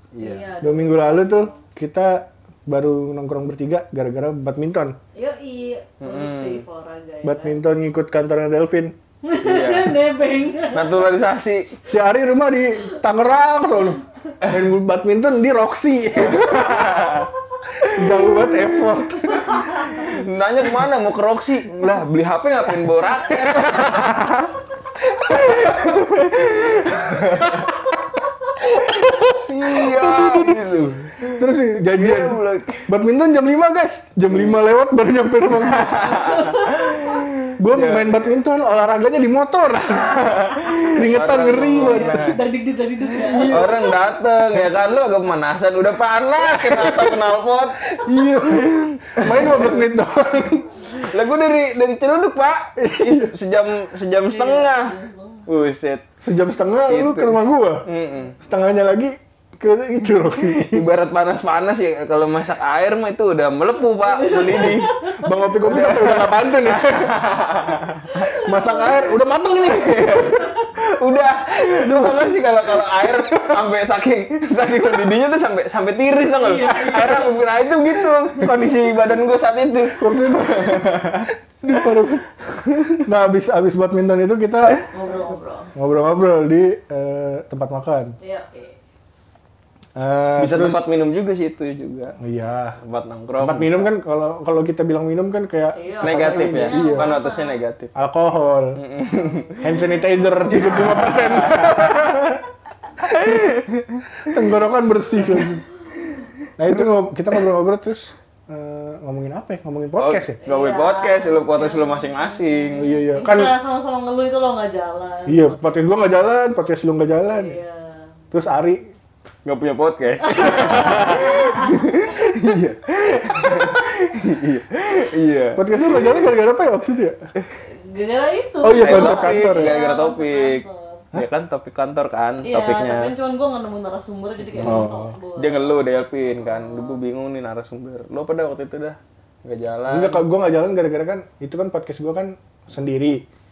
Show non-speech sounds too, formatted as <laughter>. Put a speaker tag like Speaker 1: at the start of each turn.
Speaker 1: Iya.
Speaker 2: Iya.
Speaker 3: Dua minggu lalu tuh kita baru nongkrong bertiga gara-gara badminton.
Speaker 2: Yo i, produktif olahraga ya.
Speaker 3: Badminton ngikut kantornya Delvin.
Speaker 2: <laughs> Nebeng.
Speaker 1: Iya. Naturalisasi.
Speaker 3: Si Ari rumah di Tangerang soalnya. Dan badminton di Roxy. Jauh banget effort.
Speaker 1: Nanya kemana? Mau ke Roxy? Lah beli HP ngapain bawa raket? iya gitu.
Speaker 3: Terus sih janjian. Badminton jam 5 guys. Jam 5 lewat baru nyampe rumah. gue main badminton, olahraganya di motor. Keringetan ngeri banget.
Speaker 2: <laughs> Dari dik dari ya. dik.
Speaker 1: Orang dateng ya kan lu agak pemanasan udah panas kena asap knalpot.
Speaker 3: Iya. Main 15 menit doang.
Speaker 1: Lah gua dari dari Ciledug, Pak. Ih, Sejam sejam setengah. Buset.
Speaker 3: Sejam setengah lu ke rumah gue.
Speaker 1: Mm-mm.
Speaker 3: Setengahnya lagi ke itu Roxy.
Speaker 1: Ibarat panas-panas ya kalau masak air mah itu udah melepuh, Pak. Mendidih.
Speaker 3: Bang Opi Kopi sampai udah gak pantun ya. Masak air, udah mateng nih.
Speaker 1: udah udah tau gak sih kalau kalau air sampai saking saking mendidihnya tuh sampai sampai tiris tau gak
Speaker 2: Iya.
Speaker 1: lu? air aku kira itu gitu kondisi badan gue saat itu
Speaker 3: Waktu itu. Ini parah banget. Nah, abis, abis badminton itu kita
Speaker 2: Ngobrol-ngobrol. Iya,
Speaker 3: ngobrol-ngobrol di eh, tempat makan.
Speaker 2: Yo i.
Speaker 3: Eh,
Speaker 1: bisa tempat minum juga sih itu juga
Speaker 3: Iya.
Speaker 1: tempat nongkrong
Speaker 3: Tempat minum kan kalau kalau kita bilang minum kan kayak
Speaker 2: Iya.
Speaker 1: negatif ya
Speaker 2: Iya.
Speaker 1: kan atasnya negatif
Speaker 3: alkohol, hand sanitizer 35 persen. Tenggorokan bersih lagi. Nah itu ngob- kita ngobrol-ngobrol terus eh, ngomongin apa ya? Ngomongin podcast ya?
Speaker 1: gak boleh
Speaker 2: Iya.
Speaker 1: podcast lu podcast lu masing-masing
Speaker 3: Oh, iya iya
Speaker 2: Ini
Speaker 3: kan
Speaker 2: Kita sama-sama ngeluh itu lo nggak jalan.
Speaker 3: iya podcast gua nggak jalan, podcast lu nggak jalan.
Speaker 2: Iya.
Speaker 3: Terus Ari
Speaker 1: gak punya podcast iya iya
Speaker 3: podcast lu nggak jalan gara-gara apa ya waktu itu ya?
Speaker 2: Gara-gara itu.
Speaker 3: Oh, iya,
Speaker 1: Eh,
Speaker 3: konsep
Speaker 1: topik,
Speaker 3: kantor ya?
Speaker 1: gara-gara
Speaker 2: Konsep
Speaker 1: topik
Speaker 2: Iya, kantor.
Speaker 1: ya kan topik kantor kan
Speaker 2: Iya,
Speaker 1: topiknya
Speaker 2: tapi cuman gue nggak nemu narasumber jadi kayak oh.
Speaker 1: dia ngeluh deh Alvin kan lu gue bingung nih narasumber lu pada waktu itu dah nggak jalan
Speaker 3: Enggak kalau gua nggak jalan gara-gara kan itu kan podcast gua kan sendiri.